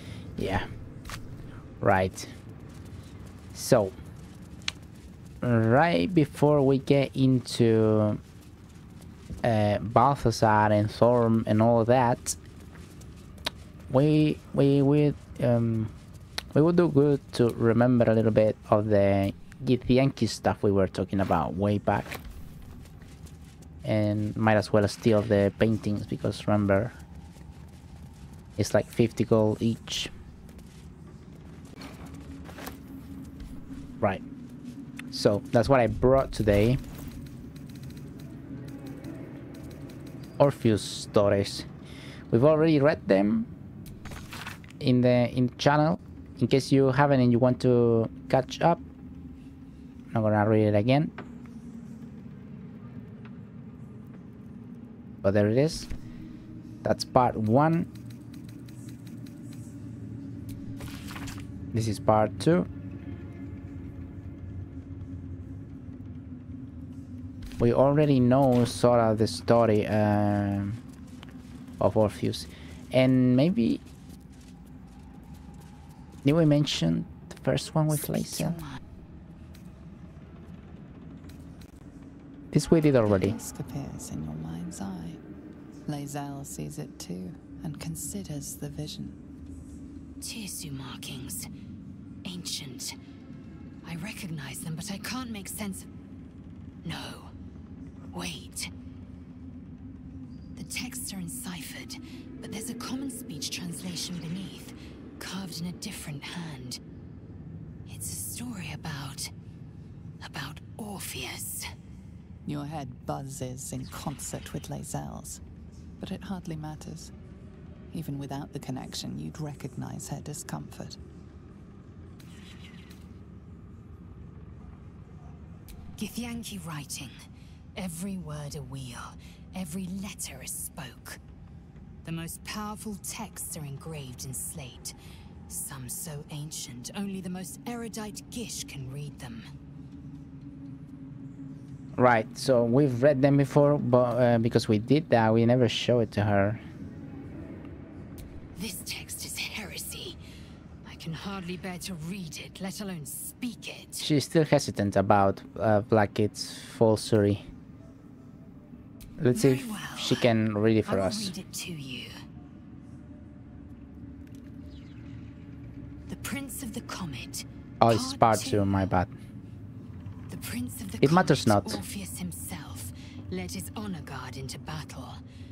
Yeah. Right. So, right before we get into uh, Balthazar and Thorm and all that, we we we um we would do good to remember a little bit of the Githyanki stuff we were talking about way back. And might as well steal the paintings because remember, it's like 50 gold each. Right. So that's what I brought today. Orpheus stories. We've already read them in the in the channel in case you haven't and you want to catch up I'm gonna read it again. But there it is. That's part one. This is part two. We already know sort of the story um, of Orpheus. And maybe did we mention the first one with Lae'zel? This we did already. appears in your mind's eye. Lae'zel sees it too and considers the vision. Tir'su markings. Ancient. I recognize them, but I can't make sense of... No. Wait. The texts are enciphered, but there's a common speech translation beneath carved in a different hand. It's a story about... about Orpheus. Your head buzzes in concert with Lae'zel's, but it hardly matters. Even without the connection, you'd recognize her discomfort. Githyanki writing. Every word a wheel, every letter a spoke. The most powerful texts are engraved in slate. Some so ancient, only the most erudite Gish can read them. Right, so we've read them before, but uh, because we did that, we never show it to her. This text is heresy. I can hardly bear to read it, let alone speak it. She's still hesitant about uh, Blackkett's falsery. Let's see if well. she can read it for us. read it to you. The Prince of the Comet. Oh, it's part two, my bad. The Prince of the It matters Comet, not. Orpheus himself led his honor guard into battle.